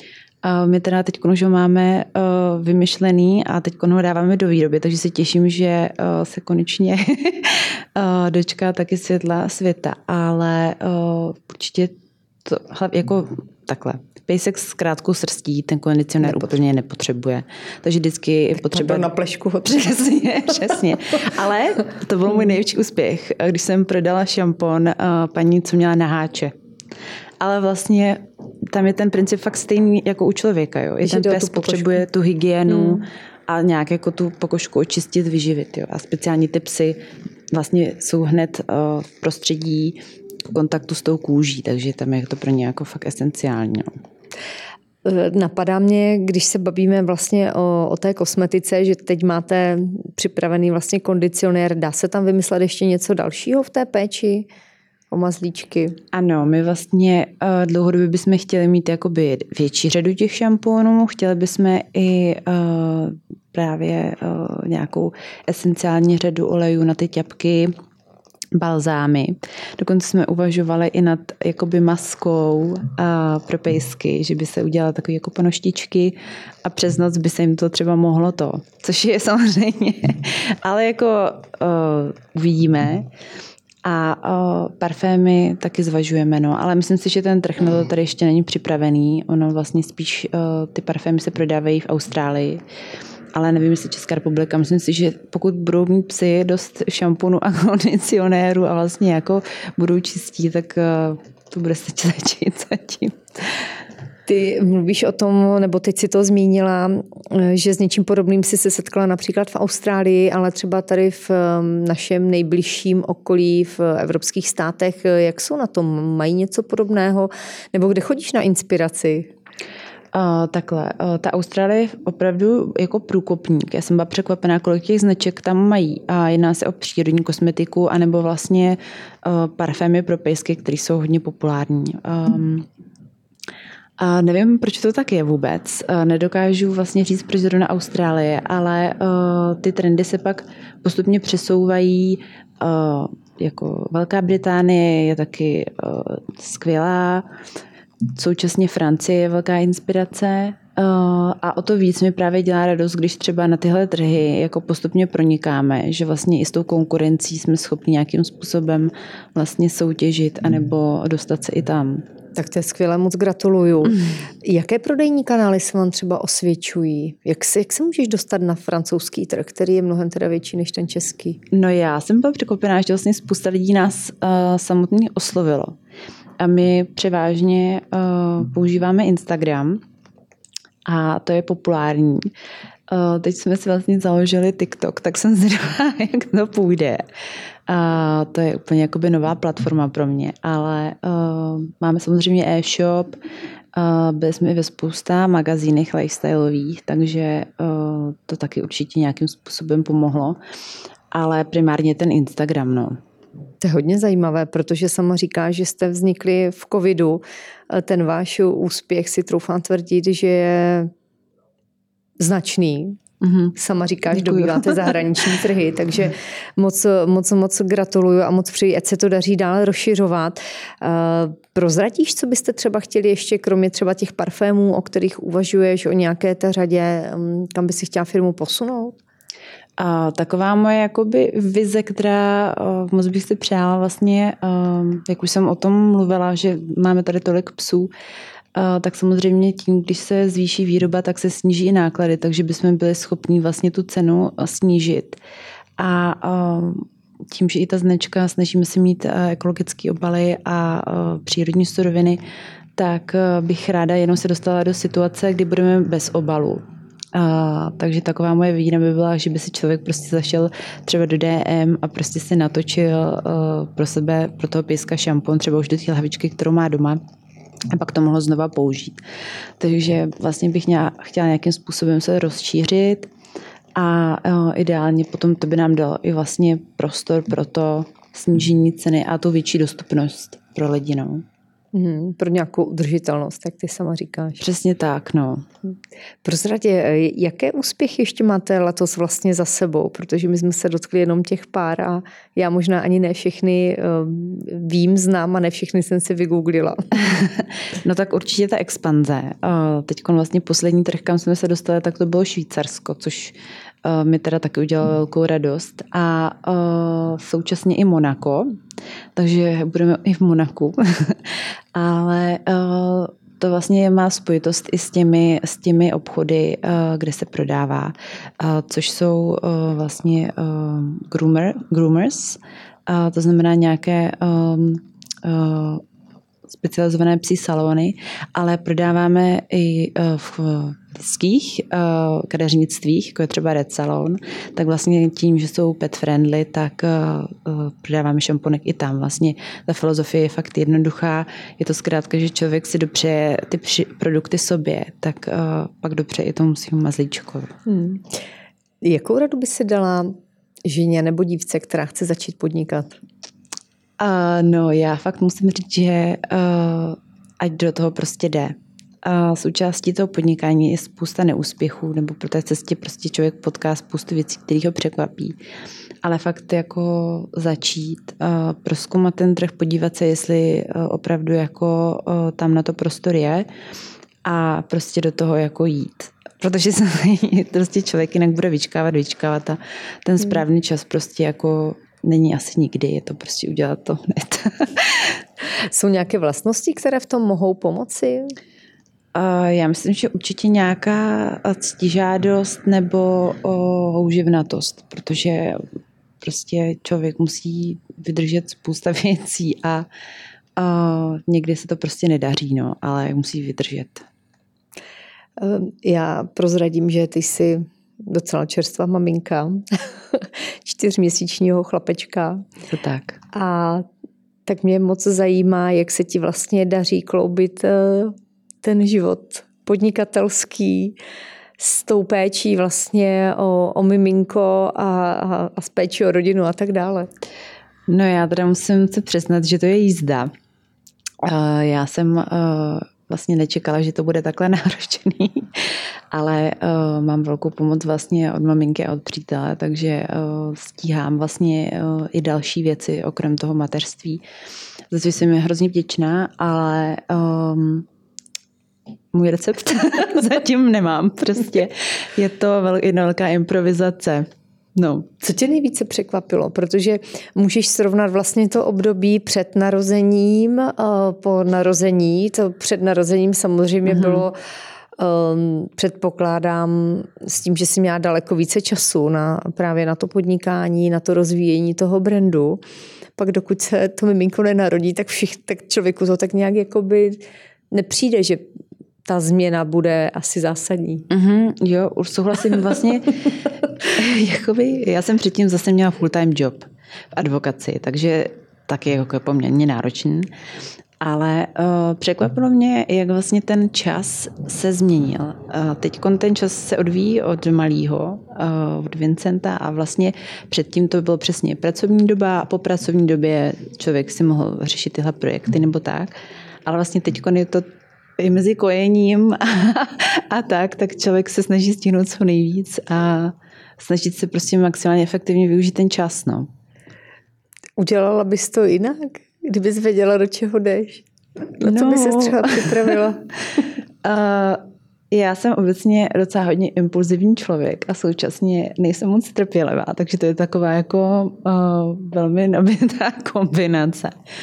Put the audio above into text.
My teda teď už ho máme uh, vymyšlený a teď ho dáváme do výroby, takže se těším, že uh, se konečně uh, dočká taky světla světa, ale určitě to, jako takhle. Pejsek s krátkou srstí ten kondicionér Nepotřebuje. úplně nepotřebuje. Takže vždycky je potřeba... na plešku ho Přesně, přesně. Ale to byl můj největší úspěch, když jsem prodala šampon paní, co měla na háče ale vlastně tam je ten princip fakt stejný jako u člověka. Jo. I ten pes potřebuje tu hygienu hmm. a nějak jako tu pokožku očistit, vyživit. Jo. A speciální ty psy vlastně jsou hned v prostředí kontaktu s tou kůží, takže tam je to pro ně jako fakt esenciální. No. Napadá mě, když se bavíme vlastně o, o té kosmetice, že teď máte připravený vlastně kondicionér, dá se tam vymyslet ještě něco dalšího v té péči? O mazlíčky. Ano, my vlastně uh, dlouhodobě bychom chtěli mít jakoby větší řadu těch šampónů, chtěli bychom i uh, právě uh, nějakou esenciální řadu olejů na ty ťapky, balzámy. Dokonce jsme uvažovali i nad jakoby maskou a pro pejsky, že by se udělala takové jako ponoštičky a přes noc by se jim to třeba mohlo to, což je samozřejmě, ale jako uh, uvidíme. A uh, parfémy taky zvažujeme, no, ale myslím si, že ten trh na to tady ještě není připravený. Ono vlastně spíš uh, ty parfémy se prodávají v Austrálii ale nevím, jestli Česká republika. Myslím si, že pokud budou mít psy dost šamponu a kondicionéru a vlastně jako budou čistí, tak to bude stačit zatím. Ty mluvíš o tom, nebo teď si to zmínila, eh, že s něčím podobným si se setkala například v Austrálii, ale třeba tady v ehm, našem nejbližším okolí v evropských státech. Jak jsou na tom? Mají něco podobného? Nebo kde chodíš na inspiraci? Uh, takhle, uh, ta Austrálie je opravdu jako průkopník. Já jsem byla překvapená, kolik těch značek tam mají. A jedná se o přírodní kosmetiku, anebo vlastně uh, parfémy pro pejsky, které jsou hodně populární. Um, a nevím, proč to tak je vůbec. Nedokážu vlastně říct, proč zrovna Austrálie, ale uh, ty trendy se pak postupně přesouvají. Uh, jako Velká Británie je taky uh, skvělá. Současně Francie je velká inspirace a o to víc mi právě dělá radost, když třeba na tyhle trhy jako postupně pronikáme, že vlastně i s tou konkurencí jsme schopni nějakým způsobem vlastně soutěžit anebo dostat se i tam. Tak to je skvělé, moc gratuluju. Mm. Jaké prodejní kanály se vám třeba osvědčují? Jak se, jak se můžeš dostat na francouzský trh, který je mnohem teda větší než ten český? No já jsem byla překvapená, že vlastně spousta lidí nás uh, samotný oslovilo. A my převážně uh, používáme Instagram a to je populární. Uh, teď jsme si vlastně založili TikTok, tak jsem zvědavá, jak to půjde. A to je úplně jakoby nová platforma pro mě, ale uh, máme samozřejmě e-shop, uh, byli jsme i ve spousta magazínech lifestyleových, takže uh, to taky určitě nějakým způsobem pomohlo, ale primárně ten Instagram, no. To je hodně zajímavé, protože sama říká, že jste vznikli v covidu. Ten váš úspěch si troufám tvrdit, že je značný. Mm-hmm. Sama říkáš, Děkuju. dobýváte zahraniční trhy, takže moc, moc, moc gratuluju a moc přeji, ať se to daří dále rozšiřovat. Prozradíš, co byste třeba chtěli ještě, kromě třeba těch parfémů, o kterých uvažuješ, o nějaké té řadě, kam by si chtěla firmu posunout? A taková moje jakoby vize, která uh, moc bych si přála vlastně, uh, jak už jsem o tom mluvila, že máme tady tolik psů, uh, tak samozřejmě tím, když se zvýší výroba, tak se sníží i náklady, takže bychom byli schopni vlastně tu cenu snížit. A tím, že i ta značka, snažíme se mít ekologické obaly a přírodní suroviny, tak bych ráda jenom se dostala do situace, kdy budeme bez obalu. A, takže taková moje vína by byla, že by si člověk prostě zašel třeba do DM a prostě si natočil uh, pro sebe, pro toho píska šampon, třeba už do té lahvičky, kterou má doma a pak to mohlo znova použít. Takže vlastně bych měla, chtěla nějakým způsobem se rozšířit a uh, ideálně potom to by nám dalo i vlastně prostor pro to snížení ceny a tu větší dostupnost pro lidi. No. Hmm, pro nějakou udržitelnost, jak ty sama říkáš. Přesně tak, no. Prozradě, jaké úspěchy ještě máte letos vlastně za sebou? Protože my jsme se dotkli jenom těch pár a já možná ani ne všechny ehm, vím, znám a ne všechny jsem si vygooglila. no tak určitě ta expanze. Teď vlastně poslední trh, kam jsme se dostali, tak to bylo Švýcarsko, což mi teda taky udělalo velkou radost. A uh, současně i Monako, takže budeme i v Monaku. Ale uh, to vlastně má spojitost i s těmi, s těmi obchody, kde se prodává, což jsou vlastně groomer, groomers, to znamená nějaké specializované psí salony, ale prodáváme i v lidských uh, kadeřnictvích, jako je třeba Red Salon, tak vlastně tím, že jsou pet friendly, tak uh, prodáváme šamponek i tam. Vlastně ta filozofie je fakt jednoduchá. Je to zkrátka, že člověk si dopřeje ty produkty sobě, tak pak dopřeje i tomu svým mazlíčkovi. Hmm. Jakou radu by si dala ženě nebo dívce, která chce začít podnikat? Uh, no, já fakt musím říct, že uh, ať do toho prostě jde. A součástí toho podnikání je spousta neúspěchů, nebo pro té cestě prostě člověk potká spoustu věcí, které ho překvapí. Ale fakt jako začít, proskoumat ten trh, podívat se, jestli opravdu jako tam na to prostor je a prostě do toho jako jít. Protože se prostě člověk jinak bude vyčkávat, vyčkávat a ten hmm. správný čas prostě jako není asi nikdy, je to prostě udělat to hned. Jsou nějaké vlastnosti, které v tom mohou pomoci? Já myslím, že určitě nějaká ctižádost nebo houževnatost, protože prostě člověk musí vydržet spousta věcí a, a někdy se to prostě nedaří, no, ale musí vydržet. Ehm, já prozradím, že ty jsi docela čerstvá maminka, čtyřměsíčního chlapečka. To tak. A tak mě moc zajímá, jak se ti vlastně daří kloubit eh, ten život podnikatelský s tou péčí vlastně o, o miminko a, a, a s péčí o rodinu a tak dále. No já teda musím se přiznat, že to je jízda. Já jsem vlastně nečekala, že to bude takhle náročný, ale mám velkou pomoc vlastně od maminky a od přítele, takže stíhám vlastně i další věci okrem toho mateřství. Za jsem je hrozně vděčná, ale um, můj recept zatím nemám. Prostě je to jedna velká improvizace. No. Co tě nejvíce překvapilo? Protože můžeš srovnat vlastně to období před narozením, po narození. To před narozením samozřejmě mm-hmm. bylo Um, předpokládám s tím, že jsi měla daleko více času na, právě na to podnikání, na to rozvíjení toho brandu. Pak dokud se to miminko nenarodí, tak, všich, tak člověku to tak nějak jakoby nepřijde, že ta změna bude asi zásadní. Mm-hmm, jo, už souhlasím vlastně. jakoby, já jsem předtím zase měla full-time job v advokaci, takže taky jako poměrně náročný. Ale uh, překvapilo mě, jak vlastně ten čas se změnil. Uh, teď ten čas se odvíjí od malého, uh, od Vincenta a vlastně předtím to bylo přesně pracovní doba a po pracovní době člověk si mohl řešit tyhle projekty nebo tak. Ale vlastně teď je to i mezi kojením a, a tak, tak člověk se snaží stihnout co nejvíc a snažit se prostě maximálně efektivně využít ten čas. No. Udělala bys to jinak, kdybys věděla, do čeho jdeš? Na co no. by se třeba připravila? uh, Já jsem obecně docela hodně impulzivní člověk a současně nejsem moc trpělivá, takže to je taková jako uh, velmi nabitá kombinace.